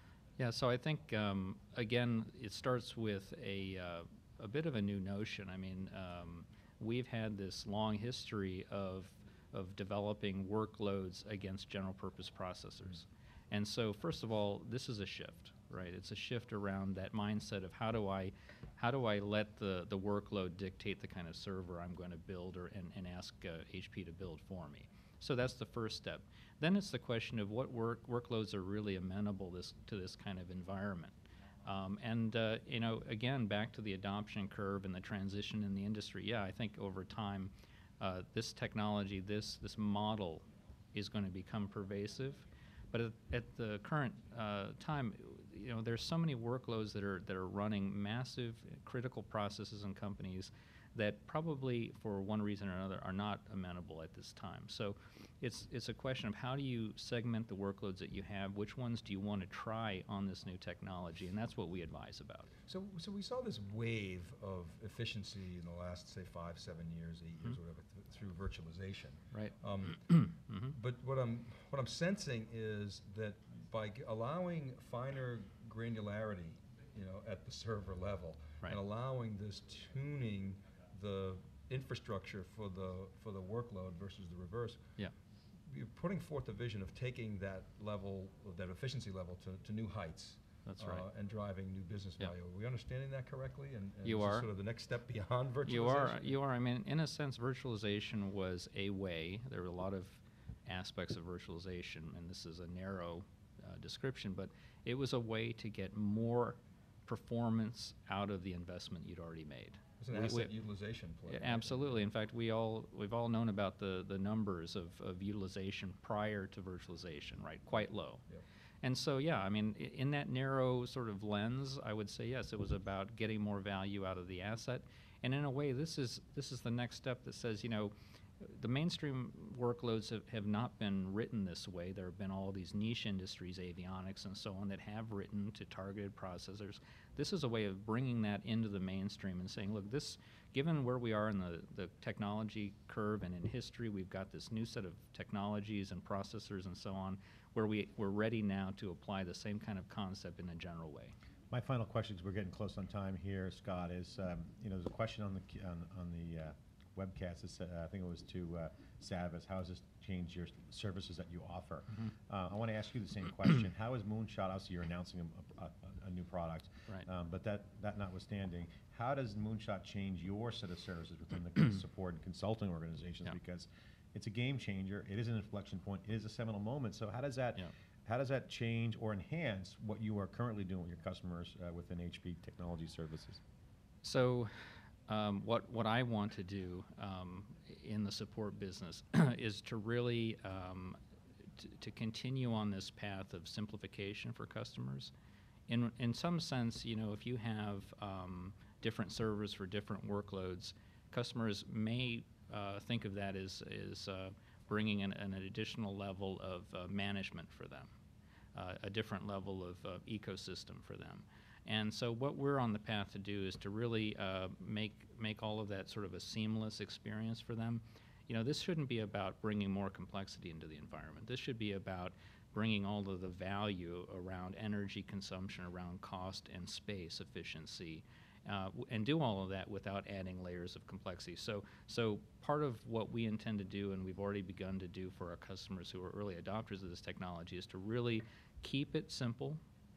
Yeah, so I think um, again, it starts with a uh, a bit of a new notion. I mean, um, we've had this long history of of developing workloads against general purpose processors, and so first of all, this is a shift, right? It's a shift around that mindset of how do I how do I let the, the workload dictate the kind of server I'm going to build or and, and ask uh, HP to build for me. So that's the first step. Then it's the question of what work workloads are really amenable this to this kind of environment. Um, and uh, you know, again, back to the adoption curve and the transition in the industry. Yeah, I think over time, uh, this technology, this this model, is going to become pervasive. But at, at the current uh, time, you know, there's so many workloads that are that are running massive critical processes in companies that probably for one reason or another are not amenable at this time. So it's it's a question of how do you segment the workloads that you have, which ones do you want to try on this new technology, and that's what we advise about. So, so we saw this wave of efficiency in the last, say, five, seven years, eight years, Mhm. whatever, th- through virtualization. Right. Um, hmm But what I'm what I'm sensing is that by allowing finer granularity, you know, at the server level, Right. and allowing this tuning the infrastructure for the for the workload versus the reverse, Yeah. you're putting forth the vision of taking that level, that efficiency level, to, to new heights. That's uh, right. And driving new business Yeah. value. Are we understanding that correctly? And, and You are. sort of the next step beyond virtualization. You are, you are. I mean, in a sense, virtualization was a way. There were a lot of aspects of virtualization, and this is a narrow description, but it was a way to get more performance out of the investment you'd already made. It's an We- we- asset utilization play. Absolutely. In fact, we all we've all known about the the numbers of, of utilization prior to virtualization, right? Quite low. And so, yeah, I mean, in that narrow sort of lens, I would say yes, it was about getting more value out of the asset. And in a way, this is this is the next step that says, you know, the mainstream workloads have, have not been written this way. There have been all these niche industries, avionics and so on, that have written to targeted processors. This is a way of bringing that into the mainstream and saying, look, this, given where we are in the, the technology curve and in history, we've got this new set of technologies and processors and so on, where we, we're ready now to apply the same kind of concept in a general way. My final question, because we're getting close on time here, Scott, is, um, you know, there's a question on the, on, on the uh, webcast, uh, I think it was to uh, Savas, how has this changed your services that you offer? Mhm. Uh, I want to ask you the same question. How is Moonshot, obviously you're announcing a, a, a- a new product. Right. Um, But that, that notwithstanding, how does Moonshot change your set of services within the support and consulting organizations? Yeah. Because it's a game changer, it is an inflection point, it is a seminal moment. So how does that, Yeah. how does that change or enhance what you are currently doing with your customers uh, within HP Technology Services? So, um, what what I want to do um, in the support business is to really um, to continue on this path of simplification for customers. In in some sense, you know, if you have um, different servers for different workloads, customers may uh, think of that as is uh, bringing an, an additional level of uh, management for them, uh, a different level of uh, ecosystem for them. And so what we're on the path to do is to really uh, make make all of that sort of a seamless experience for them. You know, this shouldn't be about bringing more complexity into the environment. This should be about bringing all of the value around energy consumption, around cost and space efficiency, uh, and do all of that without adding layers of complexity. So, so part of what we intend to do, and we've already begun to do for our customers who are early adopters of this technology, is to really keep it simple,